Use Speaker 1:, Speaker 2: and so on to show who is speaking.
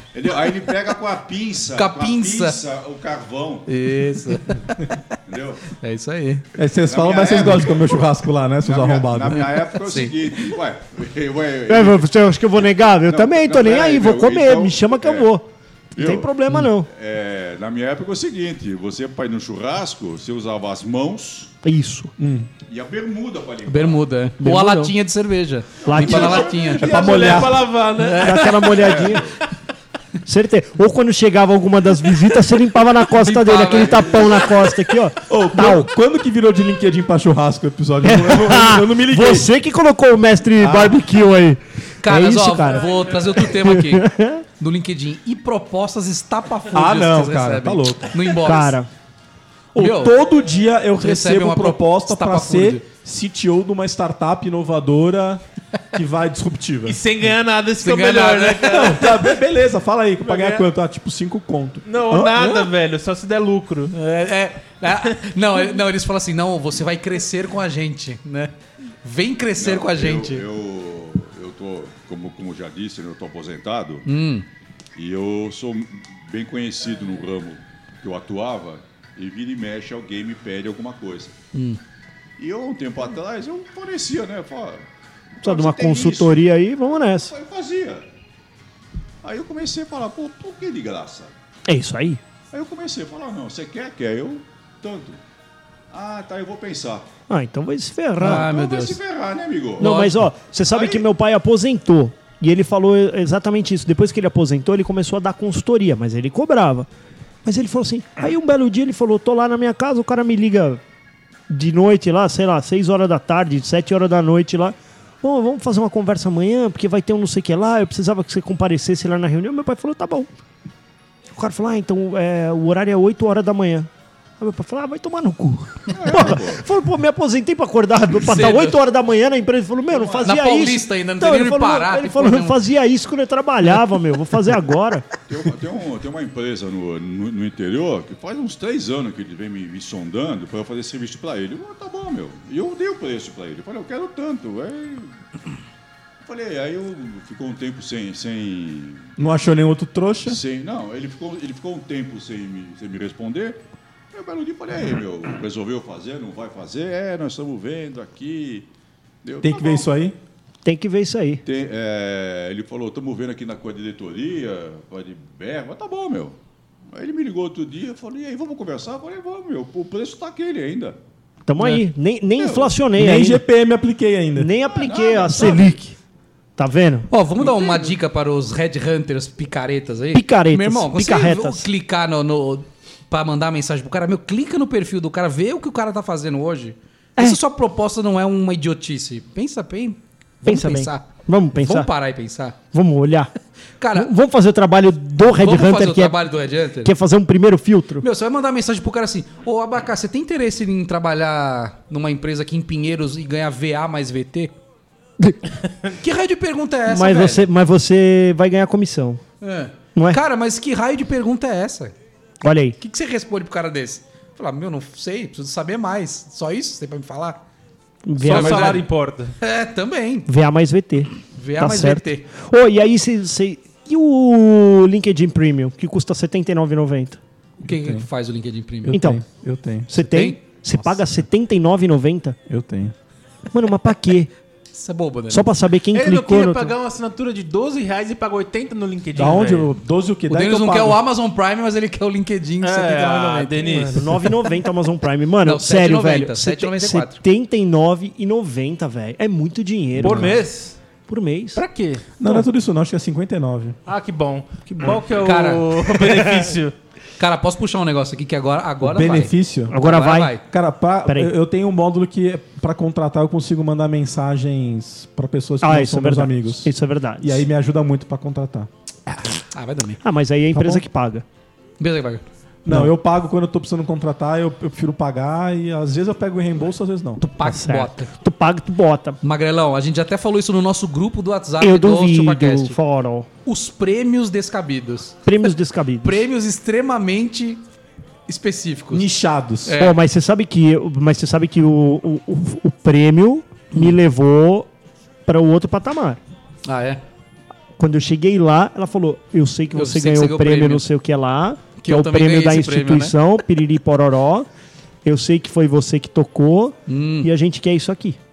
Speaker 1: Entendeu? Aí ele pega com a pinça.
Speaker 2: Com a pinça.
Speaker 1: o carvão.
Speaker 2: Isso.
Speaker 1: Entendeu?
Speaker 2: É isso aí.
Speaker 3: É, vocês
Speaker 1: Na
Speaker 3: falam,
Speaker 1: minha
Speaker 3: mas vocês
Speaker 1: época-
Speaker 3: gostam de comer churrasco lá, né, seus
Speaker 1: Na minha, na
Speaker 3: arrombados?
Speaker 1: minha época é o
Speaker 2: Sim.
Speaker 1: seguinte. Ué, ué,
Speaker 4: É, você acha que eu vou negar? Eu
Speaker 1: Não,
Speaker 4: também tô
Speaker 1: não,
Speaker 4: nem
Speaker 1: peraí,
Speaker 3: é,
Speaker 4: aí, vou
Speaker 1: meu,
Speaker 4: comer,
Speaker 1: então-
Speaker 4: me chama que eu
Speaker 1: é.
Speaker 4: vou. Não
Speaker 1: Eu-
Speaker 4: tem problema não.
Speaker 3: Hum.
Speaker 1: é, na minha época é o seguinte: você para ir no churrasco, você usava as mãos
Speaker 4: Isso.
Speaker 1: e a bermuda pra limpar.
Speaker 2: Bermuda. é. Ou
Speaker 4: Bermudão.
Speaker 2: a latinha de cerveja.
Speaker 4: Latinha.
Speaker 2: Limpa na latinha.
Speaker 3: É
Speaker 5: Mulher
Speaker 3: pra molhar. É.
Speaker 5: pra lavar, né?
Speaker 4: Dá aquela molhadinha. Certeza. Ou quando chegava alguma das visitas, você limpava na costa
Speaker 2: Limpava,
Speaker 4: dele, aquele
Speaker 2: é.
Speaker 4: tapão na costa aqui, ó.
Speaker 3: né? Ô,
Speaker 4: Tal.
Speaker 3: quando, quando que virou de LinkedIn pra churrasco o episódio? Eu, não- eu não- eu não me liguei. Ah.
Speaker 4: Você que colocou o mestre barbecue aí.
Speaker 2: Cara,
Speaker 4: é isso,
Speaker 2: ó,
Speaker 4: cara.
Speaker 2: vou trazer outro tema aqui. Do LinkedIn. E propostas estapafúrdias
Speaker 3: Ah, não,
Speaker 2: que vocês
Speaker 3: cara, tá louco.
Speaker 2: No inbox.
Speaker 4: Cara,
Speaker 3: Ô,
Speaker 2: Meu,
Speaker 3: todo dia eu
Speaker 2: recebe
Speaker 3: recebo
Speaker 2: uma
Speaker 3: proposta pra
Speaker 2: proposta
Speaker 3: ser CTO de uma startup inovadora que vai disruptiva.
Speaker 5: E sem ganhar nada, esse
Speaker 2: Sem
Speaker 5: que é o
Speaker 2: ganhar
Speaker 5: melhor,
Speaker 2: nada,
Speaker 5: né,
Speaker 2: né?
Speaker 5: cara?
Speaker 3: Não, tá, be- beleza, fala aí,
Speaker 2: é
Speaker 3: pra ganhar
Speaker 5: ganhar-
Speaker 3: quanto? Ah, tipo 5 conto.
Speaker 5: Não, nada, velho. Só se der lucro.
Speaker 2: É, é, é, não, é- não, eles falam assim, não, você vai crescer com a gente, né? Vem crescer
Speaker 1: Não,
Speaker 2: com a
Speaker 1: eu-
Speaker 2: gente.
Speaker 1: Eu, eu, tô tô, como, como já disse, né, eu estou aposentado.
Speaker 2: Hum.
Speaker 1: E eu sou bem conhecido no ramo que eu atuava. E vira e mexe, alguém me pede alguma coisa.
Speaker 2: Hum.
Speaker 1: E eu, um tempo atrás, eu parecia, né? Fala,
Speaker 4: Precisa de uma
Speaker 1: "Você tem isso?"
Speaker 4: consultoria aí, vamos nessa.
Speaker 1: Aí eu fazia. Aí eu comecei a falar, pô, por que de graça?
Speaker 4: É isso aí.
Speaker 1: Aí eu comecei a falar, não, você quer, quer, eu, tanto. Ah, tá, eu vou pensar.
Speaker 4: Ah, então vai se ferrar.
Speaker 2: Ah, meu
Speaker 1: Então vai
Speaker 2: Deus.
Speaker 1: se ferrar, né, amigo?
Speaker 4: Não,
Speaker 2: Lógico.
Speaker 4: mas ó, você sabe
Speaker 1: Aí-
Speaker 4: que meu pai aposentou. E ele falou exatamente isso. Depois que ele aposentou, ele começou a dar consultoria, mas ele cobrava. Mas ele falou assim. Aí um belo dia ele falou: tô lá na minha casa, o cara me liga de noite lá, sei lá, 6 horas da tarde, 7 horas da noite lá. Bom, vamos fazer uma conversa amanhã, porque vai ter um não sei o que lá, eu precisava que você comparecesse lá na reunião. Meu pai falou: tá bom. O cara falou: ah, então é, o horário é 8 horas da manhã. Aí meu pai falou: ah, vai tomar no cu. Porra, falou: pô, me aposentei pra acordar, pra estar
Speaker 2: É, Cedo.
Speaker 4: 8 horas da manhã na empresa. Ele falou: meu, não fazia isso. Então,
Speaker 2: Paulista ainda, não tem
Speaker 4: ele
Speaker 2: nem
Speaker 4: falou,
Speaker 2: parar,
Speaker 4: Ele
Speaker 2: tem
Speaker 4: falou:
Speaker 2: porra
Speaker 4: eu
Speaker 2: nenhuma.
Speaker 4: fazia isso quando eu trabalhava, meu, vou fazer agora.
Speaker 1: Tem uma, tem um- tem uma empresa no, no- no interior que faz uns três anos que ele vem me, me sondando para eu fazer serviço para ele. Eu, ah, tá bom, meu. E eu dei o preço para ele. Eu falei, eu quero tanto. Aí, eu falei, aí eu ficou um tempo sem, sem,
Speaker 3: Não achou nenhum outro trouxa?
Speaker 1: sem- não, ele ficou, ele ficou um tempo sem me, sem me responder. Aí o belo dia eu falei, aí, meu, resolveu fazer, não vai fazer? É, nós estamos vendo aqui. Eu,
Speaker 3: Tem
Speaker 1: "Tá
Speaker 3: que ver
Speaker 1: bom."
Speaker 3: isso aí?
Speaker 4: Tem que ver isso aí.
Speaker 1: Tem, é, ele falou, estamos vendo aqui na com a diretoria, com a de berma, tá bom, meu. Aí ele me ligou outro dia, falou, e aí, vamos conversar? Eu falei, vamos, meu, o preço tá aquele ainda.
Speaker 4: Tamo
Speaker 2: É.
Speaker 4: aí. Nem, nem
Speaker 1: Meu,
Speaker 4: inflacionei
Speaker 3: Nem
Speaker 4: ainda.
Speaker 3: GPM apliquei ainda.
Speaker 4: Nem apliquei
Speaker 1: nada,
Speaker 4: a
Speaker 1: sabe?
Speaker 4: Selic. Tá vendo?
Speaker 2: Ó, vamos dar uma dica para os Red Hunters picaretas aí.
Speaker 4: Picaretas,
Speaker 2: Meu irmão, quando
Speaker 4: picarretas.
Speaker 2: você clicar no, no para mandar mensagem pro cara, meu, clica no perfil do cara, vê o que o cara tá fazendo hoje.
Speaker 4: É.
Speaker 2: Essa sua proposta não é uma idiotice. Pensa bem. Vamos
Speaker 4: Pensa bem. Vamos pensar.
Speaker 2: Vamos parar e pensar.
Speaker 4: Vamos olhar.
Speaker 2: Cara,
Speaker 4: Vamos fazer o trabalho do Red
Speaker 2: vamos fazer
Speaker 4: Hunter,
Speaker 2: o
Speaker 4: que é,
Speaker 2: trabalho do Red Hunter?
Speaker 4: que é fazer um primeiro filtro.
Speaker 2: Meu, você vai mandar mensagem pro cara assim: Ô, Abacá, você tem interesse em trabalhar numa empresa aqui em Pinheiros e ganhar VA mais VT? que raio de pergunta é essa?
Speaker 4: mas,
Speaker 2: velho?
Speaker 4: você, mas você vai ganhar comissão.
Speaker 2: É.
Speaker 4: Não é?
Speaker 2: Cara, mas que raio de pergunta é essa?
Speaker 4: Olha aí.
Speaker 2: O que, que você responde pro cara desse? Falar, meu, não sei, preciso saber mais. Só isso? Você tem pra me falar?
Speaker 5: Só o
Speaker 4: VA,
Speaker 2: verdade.
Speaker 5: salário importa.
Speaker 2: É, também.
Speaker 4: VA mais VT.
Speaker 2: VA mais VT.
Speaker 4: Ô, e aí você- você. E o LinkedIn Premium, que custa R$ 79,90?
Speaker 2: O que, que faz o LinkedIn Premium?
Speaker 3: Eu
Speaker 4: Então.
Speaker 3: tenho, eu tenho,
Speaker 4: Você tem?
Speaker 2: tem?
Speaker 4: Você paga R$ 79,90?
Speaker 3: eu tenho.
Speaker 4: Mano, mas pra quê?
Speaker 2: Isso é bobo, né?
Speaker 4: Só pra saber quem
Speaker 5: Ele não
Speaker 4: clicou
Speaker 5: queria
Speaker 4: no.
Speaker 5: pagar uma assinatura de 12 reais e pagou 80 no LinkedIn.
Speaker 3: Da onde?
Speaker 5: velho.
Speaker 3: Eu, 12 o quê?
Speaker 2: O Denis não quer o Amazon Prime, mas ele quer o LinkedIn. de
Speaker 5: É,
Speaker 2: 79,90.
Speaker 5: ah, Denis.
Speaker 4: um Mano, 9,90 Amazon Prime. Mano,
Speaker 2: Não,
Speaker 4: sério,
Speaker 2: 7,90,
Speaker 4: velho.
Speaker 2: 7,94.
Speaker 4: 79,90, velho. É muito dinheiro.
Speaker 5: Por
Speaker 4: mano.
Speaker 5: mês?
Speaker 4: Por mês.
Speaker 5: Pra quê?
Speaker 3: Não, não é tudo isso não, acho que é 59.
Speaker 5: Ah, que bom. Qual que é o
Speaker 2: Cara.
Speaker 5: benefício?
Speaker 2: Cara, posso puxar um negócio aqui que agora, agora vai.
Speaker 3: Benefício?
Speaker 4: Agora, vai.
Speaker 3: Cara, pra,
Speaker 4: Peraí.
Speaker 3: eu eu tenho um módulo que para contratar eu consigo mandar mensagens para pessoas que
Speaker 4: Ah,
Speaker 3: não
Speaker 4: isso
Speaker 3: são
Speaker 4: é
Speaker 3: meus
Speaker 4: verdade.
Speaker 3: amigos.
Speaker 4: Isso é verdade.
Speaker 3: E aí me ajuda muito para contratar.
Speaker 2: Ah, vai dormir.
Speaker 4: Ah, mas aí é a empresa
Speaker 3: Tá bom.
Speaker 4: que paga.
Speaker 2: Beleza, vai.
Speaker 3: Não, eu pago quando eu tô precisando contratar, eu, eu prefiro pagar e às vezes eu pego em reembolso, às vezes não.
Speaker 2: Tu paga, e
Speaker 4: Tá Certo.
Speaker 2: bota.
Speaker 4: Tu paga, tu bota.
Speaker 2: Magrelão, a gente até falou isso no nosso grupo do WhatsApp
Speaker 4: Eu
Speaker 2: do
Speaker 4: duvido,
Speaker 2: ChupaCast.
Speaker 4: fórum.
Speaker 2: Os prêmios descabidos.
Speaker 4: Prêmios descabidos.
Speaker 2: Prêmios extremamente específicos.
Speaker 3: Nichados.
Speaker 2: É.
Speaker 4: Pô, mas você sabe que, mas você sabe que o, o, o- o prêmio me levou para o outro patamar.
Speaker 2: Ah, é?
Speaker 4: Quando eu cheguei lá, ela falou: Eu sei que
Speaker 2: Eu
Speaker 4: você
Speaker 2: sei que
Speaker 4: ganhou
Speaker 2: você
Speaker 4: o
Speaker 2: ganhou
Speaker 4: prêmio,
Speaker 2: prêmio.
Speaker 4: não sei o que lá, que,
Speaker 2: Que
Speaker 4: é
Speaker 2: eu
Speaker 4: o
Speaker 2: também
Speaker 4: prêmio
Speaker 2: ganhei
Speaker 4: da
Speaker 2: esse prêmio, né?
Speaker 4: instituição, Piriri Pororó. Eu sei que foi você que tocou e a gente quer isso aqui.